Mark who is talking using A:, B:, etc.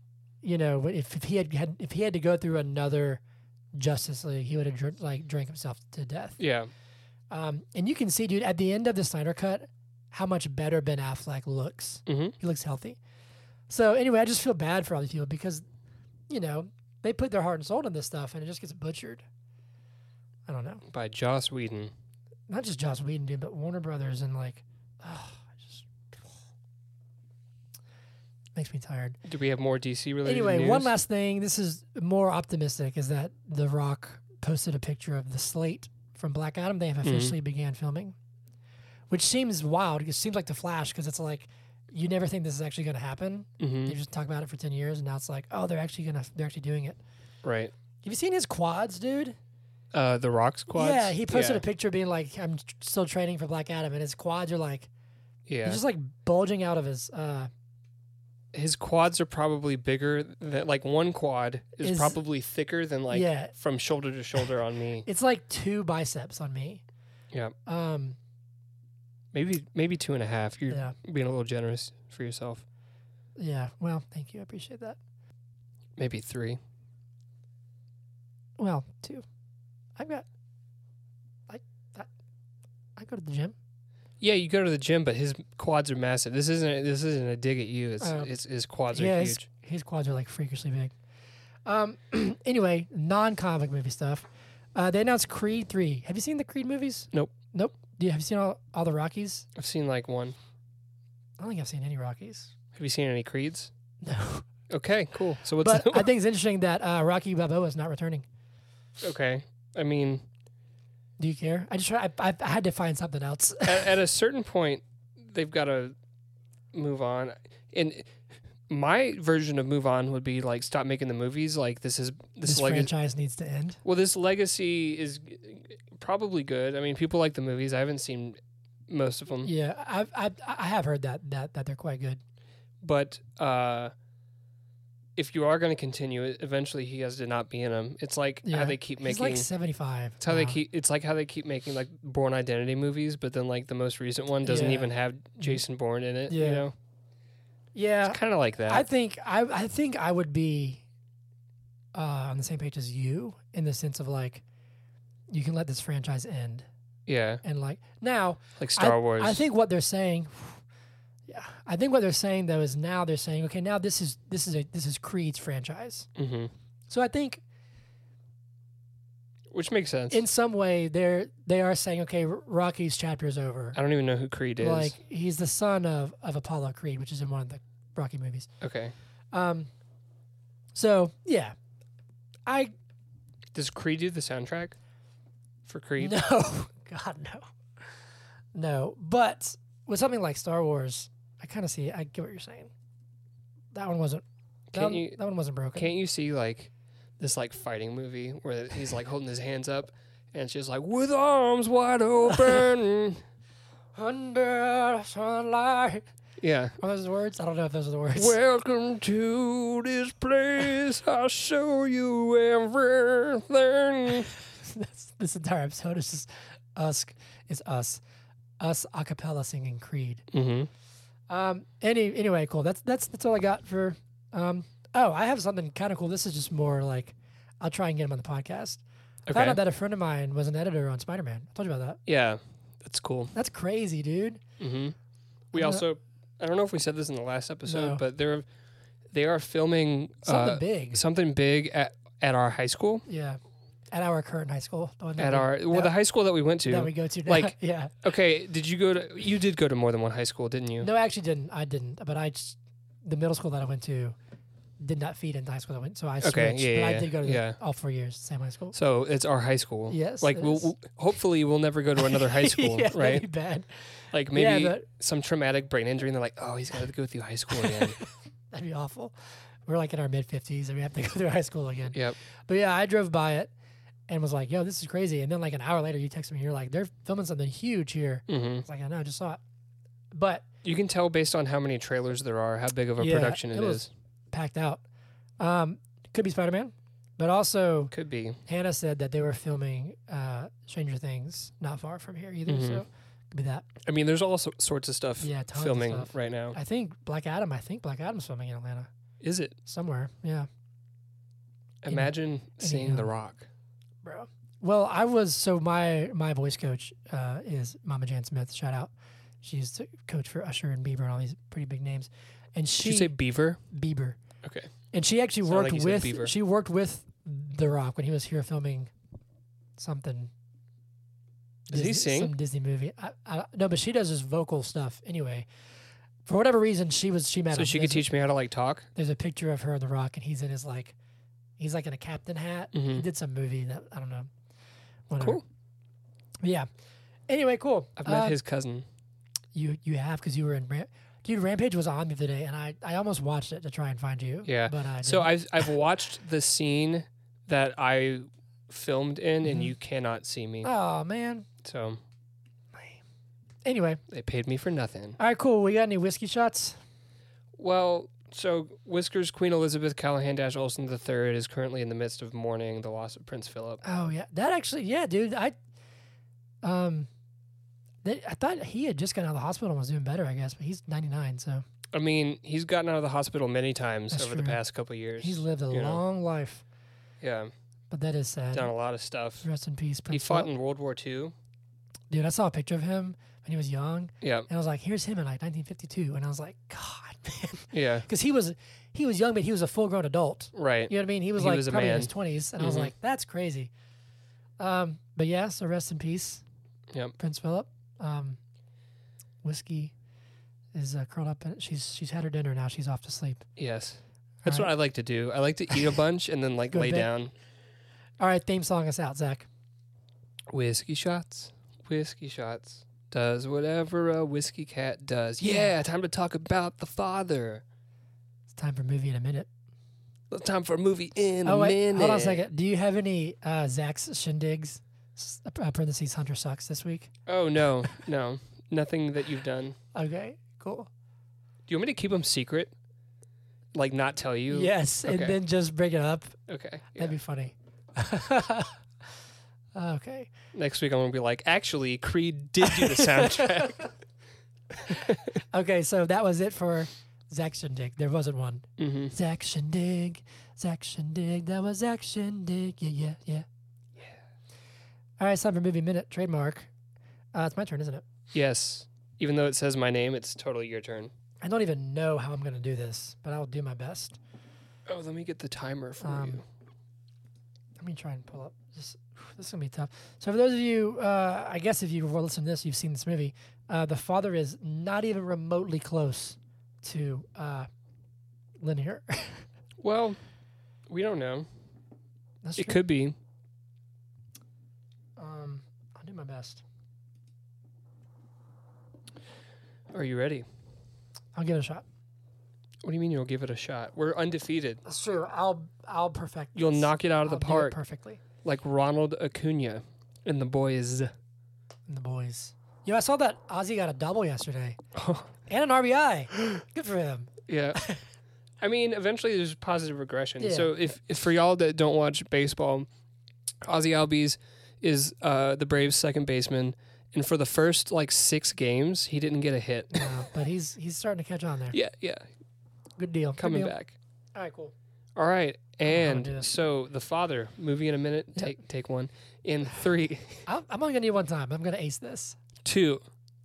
A: you know, if, if he had, had if he had to go through another Justice League, he would have dr- like drank himself to death.
B: Yeah.
A: Um, and you can see, dude, at the end of the Snyder cut, how much better Ben Affleck looks.
B: Mhm.
A: He looks healthy. So anyway, I just feel bad for all these people because, you know, they put their heart and soul in this stuff, and it just gets butchered. I don't know.
B: By Joss Whedon.
A: Not just Joss Whedon, dude, but Warner Brothers, and like, oh, just makes me tired.
B: Do we have more DC related?
A: Anyway,
B: news?
A: one last thing. This is more optimistic. Is that The Rock posted a picture of the slate from Black Adam? They have
B: Mm-hmm.
A: officially began filming, which seems wild. It seems like The Flash because it's like you never think this is actually going to happen.
B: Mhm.
A: They just talk about it for ten years, and now it's like, oh, they're actually going to. They're actually doing it.
B: Right.
A: Have you seen his quads, dude?
B: Uh, the Rock Squad.
A: Yeah, he posted
B: yeah.
A: a picture being like, "I'm tr- still training for Black Adam," and his quads are like,
B: Yeah.
A: he's just like bulging out of his. uh
B: his quads are probably bigger than like one quad is,
A: Is-
B: probably thicker than like
A: Yeah.
B: from shoulder to shoulder on me.
A: It's like two biceps on me.
B: Yeah.
A: Um.
B: Maybe maybe two and a half. You're
A: Yeah.
B: being a little generous for yourself.
A: Yeah. Well, thank you. I appreciate that.
B: Maybe three.
A: Well, two. I've got. I I, I go to the gym.
B: Yeah, you go to the gym, but his quads are massive. This isn't this isn't a dig at you. It's
A: Oh.
B: it's his quads
A: yeah,
B: are
A: his,
B: huge.
A: his quads are like freakishly big. Um. anyway, non-comic movie stuff. Uh, they announced Creed three. Have you seen the Creed movies?
B: Nope.
A: Nope. Do you have you seen all, all the Rockies?
B: I've seen like one.
A: I don't think I've seen any Rockies.
B: Have you seen any creeds?
A: No.
B: Okay, cool. So what's
A: But I think it's interesting that uh, Rocky Balboa is not returning.
B: okay? I mean,
A: Do you care? I just try, I, I, I had to find something else.
B: at, at a certain point, they've got to move on. And my version of move on would be like stop making the movies. Like this is this,
A: this
B: leg-
A: franchise needs to end.
B: Well, this legacy is probably good. I mean, people like the movies. I haven't seen most of them,
A: Yeah, I've, I've I have heard that that that they're quite good.
B: but uh, if you are going to continue it, eventually he has to not be in them. It's like
A: Yeah.
B: how they keep
A: He's
B: making.
A: like seventy five.
B: it's how they keep. It's like how they keep making like Born Identity movies, but then like the most recent one doesn't
A: Yeah.
B: even have Jason Bourne in it.
A: Yeah.
B: You know,
A: Yeah,
B: it's kind of like that.
A: I think I I think I would be uh, on the same page as you in the sense of like you can let this franchise end
B: yeah,
A: and like now
B: like Star
A: I,
B: Wars.
A: I think what they're saying. Yeah, I think what they're saying though is now they're saying okay now this is this is a this is Creed's franchise.
B: hmm
A: So I think
B: which makes sense.
A: in some way they're they are saying okay R- Rocky's chapter is over.
B: I don't even know who Creed is.
A: Like he's the son of of Apollo Creed, which is in one of the Rocky movies.
B: okay,
A: Um, so yeah, I
B: does Creed do the soundtrack for Creed?
A: no, God no, no. But with something like Star Wars, I kind of see. I get what you're saying. That one wasn't. That,
B: Can't
A: one,
B: you-
A: that one wasn't broken.
B: Can't you see like this like fighting movie where he's like holding his hands up and she's like with arms wide open?
A: Under sunlight.
B: yeah.
A: Are those the words? I don't know if those are the words.
B: Welcome to this place. I'll show you everything.
A: That's, this entire episode is just us. Is us, us a cappella singing Creed.
B: Mm-hmm.
A: Um. Any. Anyway, cool. That's that's that's all I got for. Um. Oh, I have something kind of cool. This is just more like, I'll try and get him on the podcast. I found
B: Okay.
A: out that a friend of mine was an editor on Spider Man. I told you about that.
B: Yeah, that's cool.
A: That's crazy, dude.
B: Mm-hmm. We
A: Uh,
B: also, I don't know if we said this in the last episode,
A: No.
B: but they're they are filming
A: Something
B: uh,
A: big.
B: something big at at our high school.
A: Yeah. At our current high school. The one that
B: At
A: we-
B: our well,
A: that,
B: the high school that we went to.
A: that we go to now.
B: like-
A: yeah.
B: Okay, did you go to? You did go to more than one high school, didn't you?
A: No, I actually didn't. I didn't. But I just the middle school that I went to did not feed into high school that I went. So I switched.
B: Okay, yeah,
A: but I
B: yeah,
A: did go to the,
B: yeah.
A: all four years same high school.
B: So it's our high school.
A: Yes,
B: Like
A: it
B: we'll,
A: is.
B: we'll- hopefully we'll never go to another high school,
A: yeah, that'd
B: right?
A: be Bad.
B: Like maybe
A: yeah, but
B: some traumatic brain injury, and they're like, "Oh, he's got to go through high school again."
A: that'd be awful. We're like in our mid fifties and we have to go through high school again.
B: yep.
A: But yeah, I drove by it and was like, yo, this is crazy. And then like an hour later, you text me, you're like, they're filming something huge here.
B: hmm
A: It's like, I know, I just saw it. But
B: You can tell based on how many trailers there are, how big of a
A: Yeah,
B: production
A: it
B: it
A: was-
B: is.
A: packed out. Um, could be Spider Man. But also,
B: Could be.
A: Hannah said that they were filming uh, Stranger Things not far from here either.
B: Mhm.
A: So could be that.
B: I mean, there's all so- sorts of stuff
A: Yeah, tons of
B: filming
A: stuff.
B: right now.
A: I think Black Adam, I think Black Adam's filming in Atlanta
B: Is it?
A: somewhere. Yeah. Any-
B: Imagine seeing The
A: um,
B: Rock.
A: bro. Well, I was so my my voice coach uh, is Mama Jan Smith. Shout out, she's the coach for Usher and Bieber and all these pretty big names. And
B: Did
A: she
B: you say Beaver?
A: Bieber,
B: Okay.
A: and she actually worked
B: Sounded like you said Bieber.
A: with she worked with The Rock when he was here filming something.
B: Does he
A: Disney-
B: sing?
A: some Disney movie? I, I, no, but she does his vocal stuff anyway. For whatever reason, she was she met
B: So
A: him.
B: she could
A: there's,
B: teach me how to like talk.
A: a, there's a picture of her and The Rock, and he's in his like, he's like in a captain hat. He
B: Mhm.
A: did some movie that I don't know. Whatever.
B: Cool.
A: Yeah. Anyway, cool.
B: I've met
A: Uh,
B: his cousin.
A: You you have because you were in Ramp. Dude, Rampage was on the other day, and I, I almost watched it to try and find you.
B: Yeah.
A: But I
B: So
A: didn't.
B: I've I've watched the scene that I filmed in, and
A: Mhm.
B: you cannot see me.
A: Oh man.
B: So
A: Anyway,
B: they paid me for nothing.
A: all right, cool. We got any whiskey shots?
B: Well, so Whiskers Queen Elizabeth Callahan Dash Olsen III is currently in the midst of mourning the loss of Prince Philip.
A: Oh yeah, that actually, yeah, dude. I um, they, I thought he had just gotten out of the hospital and was doing better, I guess, but he's 99, so
B: I mean, he's gotten out of the hospital many times
A: That's
B: over the
A: true.
B: past couple years.
A: he's lived a
B: you know.
A: long life.
B: yeah,
A: But that is sad.
B: done a lot of stuff.
A: Rest in peace,
B: He
A: Prince
B: fought
A: Philip.
B: in World War II.
A: Dude, I saw a picture of him when he was young,
B: Yeah,
A: and I was like, "Here's him in like 1952," and I was like, "God, man."
B: yeah,
A: because he was he was young, but he was a full grown adult.
B: right.
A: You know what I mean? He was
B: He
A: like
B: was a
A: probably in
B: man.
A: his twenties, and I was
B: Mhm.
A: like, that's crazy. Um, but yeah, so rest in peace,
B: Yep.
A: Prince Philip. Um, whiskey is uh, curled up and she's she's had her dinner now. She's off to sleep.
B: Yes. That's
A: All
B: what I like to do. I like to eat a bunch and then like
A: Go to
B: lay
A: bed.
B: down.
A: All right, theme song us out, Zach.
B: Whiskey shots. Whiskey shots. Does whatever a whiskey cat does. Yeah, time to talk about the father.
A: It's time for movie in a minute.
B: Time for a movie in
A: oh
B: a
A: wait,
B: minute.
A: hold on a second. Do you have any uh, Zach's shindigs? s- Uh, parentheses Hunter sucks this week.
B: Oh no, no, nothing that you've done.
A: Okay, cool.
B: Do you want me to keep them secret? Like not tell you?
A: yes,
B: okay.
A: and then just bring it up.
B: Okay. yeah.
A: That'd be funny. okay.
B: Next week I'm gonna be like, actually, Creed did do the soundtrack.
A: Okay, so that was it for Zach Shindig. There wasn't one.
B: mm-hmm.
A: Zach Shindig. Zach Shindig. That was Zach Shindig. Yeah, yeah, yeah.
B: Yeah.
A: All right, it's time for Movie Minute trademark. Uh, it's my turn, isn't it?
B: Yes. Even though it says my name, it's totally your turn.
A: I don't even know how I'm going to do this, but I'll do my best.
B: Oh, let me get the timer for
A: Um,
B: you.
A: Let me try and pull up. This, this is going to be tough. So, for those of you, uh, I guess if you've listened to this, you've seen this movie. Uh, the father is not even remotely close to uh, linear.
B: Well, we don't know.
A: That's
B: It
A: true.
B: could be.
A: Um, I'll do my best.
B: Are you ready?
A: I'll give it a shot.
B: What do you mean you'll give it a shot? We're undefeated.
A: That's true. I'll I'll perfect.
B: You'll
A: this.
B: knock it out of
A: I'll
B: the
A: do it
B: park
A: perfectly.
B: like Ronald Acuna and the boys.
A: And the boys. Yo, I saw that Ozzy got a double yesterday
B: Oh.
A: and an RBI. Good for him.
B: Yeah. I mean, eventually there's positive regression.
A: Yeah.
B: So if, if for y'all that don't watch baseball, Ozzy Albies is uh, the Braves' second baseman, and for the first like six games, he didn't get a hit.
A: Uh, but he's he's starting to catch on there.
B: yeah, yeah,
A: Good deal. Good
B: coming
A: deal.
B: back.
A: All right, cool.
B: All right,
A: know how to do
B: and
A: this.
B: so the father movie in a minute.
A: Yeah.
B: Take take one in three,
A: I'm, I'm only gonna need one time. I'm gonna ace this.
B: two,